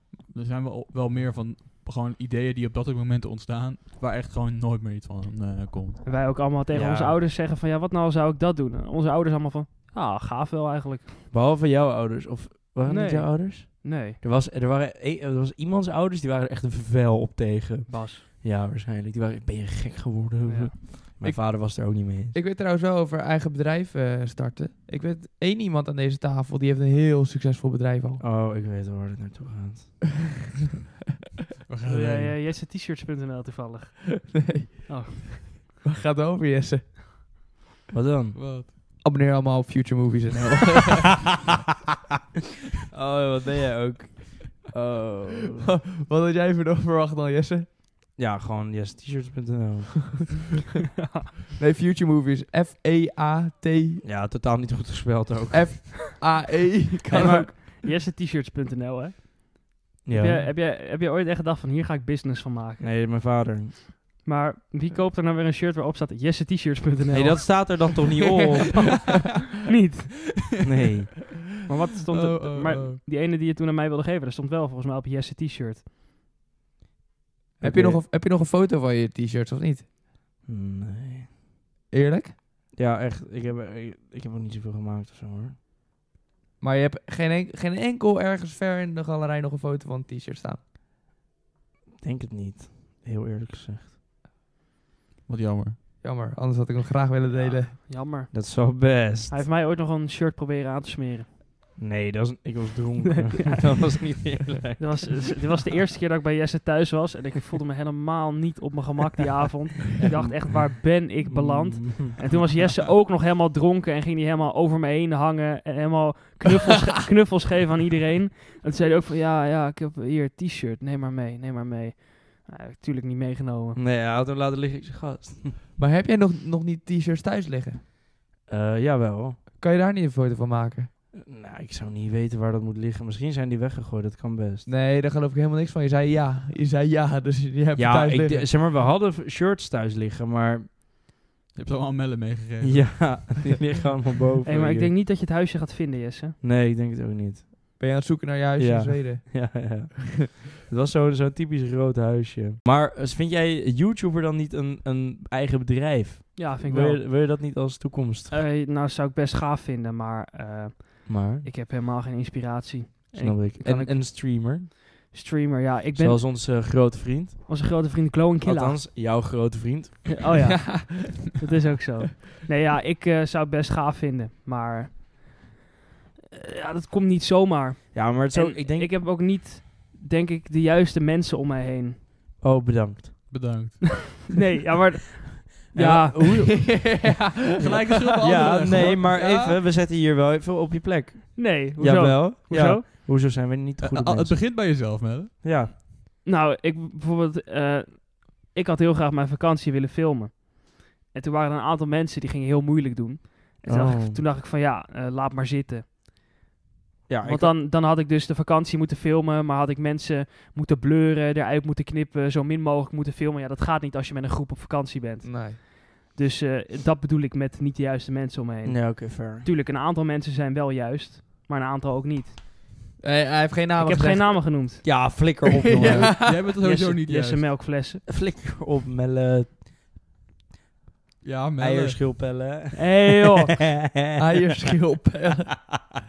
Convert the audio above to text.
Er zijn wel, wel meer van gewoon ideeën die op dat soort momenten ontstaan, waar echt gewoon nooit meer iets van eh, komt. En wij ook allemaal tegen Ja. onze ouders zeggen van, ja, wat nou zou ik dat doen? En onze ouders allemaal van, ah, gaaf wel eigenlijk. Behalve jouw ouders, of waren het Nee. jouw ouders? Nee, Er was, er, waren, e- er was iemands ouders, die waren er echt een vervel op tegen. Bas. Ja, waarschijnlijk. Die waren, ben je gek geworden? Ja. Mijn Ik- vader was er ook niet mee eens. Ik weet trouwens wel over eigen bedrijf eh, starten. Ik weet één iemand aan deze tafel die heeft een heel succesvol bedrijf al. Oh, ik weet waar het naartoe gaat. We gaan Ja, ja, erheen. eh, jij zit t-shirts.nl toevallig. nee. Oh. Waar gaat het over, Jesse? Wat dan? Wat? Abonneer allemaal op Future Movies en oh, wat ben jij ook? Oh. Wat had jij voor verwacht dan, Jesse? Ja, gewoon yes-t-shirts.nl. Nee, Future Movies. E F-E-A-T-A-E. Ja, totaal niet goed gespeeld ook. E. Kan Nee, maar- ook. Jesse t-shirts.nl, hè? Ja. Heb, jij, heb, jij, heb jij ooit echt gedacht van, hier ga ik business van maken? Nee, mijn vader. Maar wie koopt er nou weer een shirt waarop staat jessetshirts.nl? Nee, dat staat er dan toch niet op? niet. Nee. Maar wat stond er? Oh, oh, maar oh. die ene die je toen aan mij wilde geven, daar stond wel volgens mij op Jesse T-shirt. Heb, je nog een, heb je nog een foto van je t-shirts of niet? Nee. Eerlijk? Ja, echt. Ik heb, ik, ik heb ook niet zoveel gemaakt of zo hoor. Maar je hebt geen, en- geen enkel ergens ver in de galerij nog een foto van een t-shirt staan. Ik Denk het niet. Heel eerlijk gezegd. Wat jammer. Jammer, anders had ik hem graag willen delen. Jammer. Dat zou best. Hij heeft mij ooit nog een shirt proberen aan te smeren. Nee, dat is, ik was dronken. dat was niet eerlijk. Dit was, dit was de eerste keer dat ik bij Jesse thuis was en ik voelde me helemaal niet op mijn gemak die avond. Ik dacht echt, waar ben ik beland? En toen was Jesse ook nog helemaal dronken en ging hij helemaal over me heen hangen en helemaal knuffels, ge- knuffels geven aan iedereen. En toen zei hij ook van, ja, ja, ik heb hier een t-shirt, neem maar mee, neem maar mee. Nou, ik heb natuurlijk niet meegenomen. Nee, hij had hem laten liggen. Ik zeg, gast. Maar heb jij nog, nog niet t-shirts thuis liggen? Ja Eh, jawel. Kan je daar niet een foto van maken? Nou, ik zou niet weten waar dat moet liggen. Misschien zijn die weggegooid. Dat kan best. Nee, daar geloof ik helemaal niks van. Je zei ja. Je zei ja, dus je hebt het Ja, thuis ik, liggen. d- zeg maar, we hadden v- shirts thuis liggen, maar Je hebt allemaal mellen meegegeven. ja, die liggen allemaal boven. Hey, maar ik hier. denk niet dat je het huisje gaat vinden, Jesse. Nee, ik denk het ook niet. Ben je aan het zoeken naar je huisje Ja. in Zweden? Ja, ja. het was zo- zo'n typisch rood huisje. Maar eh, vind jij YouTuber dan niet een, een eigen bedrijf? Ja, vind ik wil, wel. je, wil je dat niet als toekomst? Eh, nou, zou ik best gaaf vinden, maar eh, maar, ik heb helemaal geen inspiratie. snap ik. kan En, ik- en een streamer, Streamer, ja. Ik ben zoals onze grote vriend. onze grote vriend Chloe Killa. Althans, jouw grote vriend. Oh ja, dat is ook zo. Nee, ja, ik eh, zou het best gaaf vinden, maar eh, ja, dat komt niet zomaar. Ja, maar het is ook, En ik denk... ik heb ook niet, denk ik, de juiste mensen om mij heen. Oh, bedankt. Bedankt. Nee, ja, maar... En Ja, wa- hoe- Gelijk de schuld bij ja, anderen, nee, hoor. maar Ja. even, we zetten hier wel even op je plek. nee, hoezo? Jawel. Hoezo? Ja. Hoezo zijn we niet de Eh, goede al- het mensen? begint bij jezelf, Melle. Ja. Nou, ik bijvoorbeeld, eh, ik had heel graag mijn vakantie willen filmen. En toen waren er een aantal mensen die gingen heel moeilijk doen. En toen, dacht, Oh. ik, toen dacht ik van ja, eh, laat maar zitten. ja ik- Want dan, dan had ik dus de vakantie moeten filmen, maar had ik mensen moeten bleuren, eruit moeten knippen, zo min mogelijk moeten filmen. Ja, dat gaat niet als je met een groep op vakantie bent. Nee. Dus eh, dat bedoel ik met niet de juiste mensen om me heen. Nee, oké, fair. Natuurlijk, een aantal mensen zijn wel juist, maar een aantal ook niet. Hey, hij heeft geen naam ik heb geen namen genoemd. Ja, flikker op, jongen. Jij bent- Jij bent het sowieso Jesse- niet Jesse juist. melkflessen. Flikker op, melle, Ja, Melle. eierschilpellen. Hé joh, Eierschilpellen.